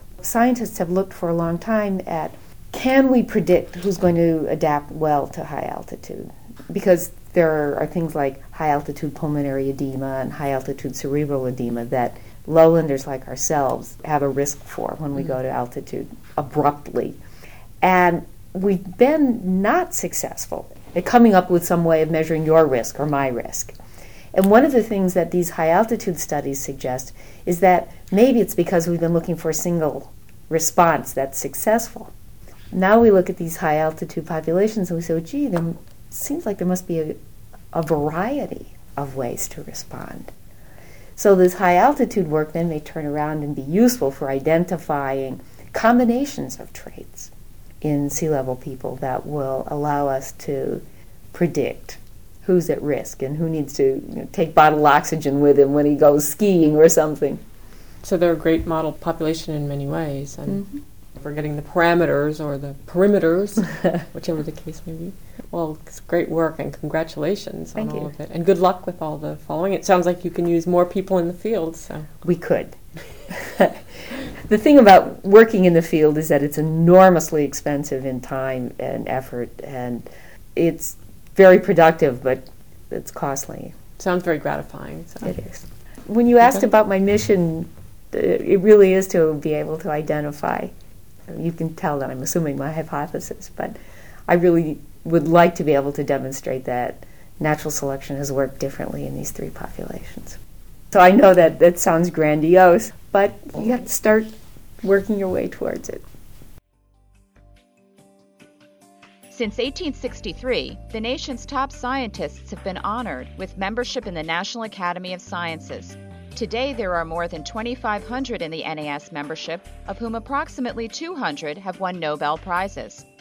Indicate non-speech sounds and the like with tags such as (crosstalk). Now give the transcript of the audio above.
scientists have looked for a long time at can we predict who's going to adapt well to high altitude? Because there are things like high altitude pulmonary edema and high altitude cerebral edema that lowlanders like ourselves have a risk for when we mm-hmm. go to altitude abruptly. And we've been not successful at coming up with some way of measuring your risk or my risk. And one of the things that these high altitude studies suggest is that maybe it's because we've been looking for a single response that's successful. Now we look at these high altitude populations and we say, well, gee, there seems like there must be a, a variety of ways to respond. So this high altitude work then may turn around and be useful for identifying combinations of traits in sea level people that will allow us to predict who's at risk and who needs to you know, take bottled oxygen with him when he goes skiing or something. So they're a great model population in many ways, and mm-hmm. for getting the parameters or the perimeters, (laughs) whichever the case may be. Well, it's great work and congratulations Thank on you. all of it, and good luck with all the following. It sounds like you can use more people in the field. So we could. (laughs) the thing about working in the field is that it's enormously expensive in time and effort, and it's very productive, but it's costly. Sounds very gratifying. So. It is. When you asked okay. about my mission, uh, it really is to be able to identify. You can tell that I'm assuming my hypothesis, but I really would like to be able to demonstrate that natural selection has worked differently in these three populations. So I know that that sounds grandiose, but you have to start working your way towards it. Since 1863, the nation's top scientists have been honored with membership in the National Academy of Sciences. Today, there are more than 2,500 in the NAS membership, of whom approximately 200 have won Nobel Prizes.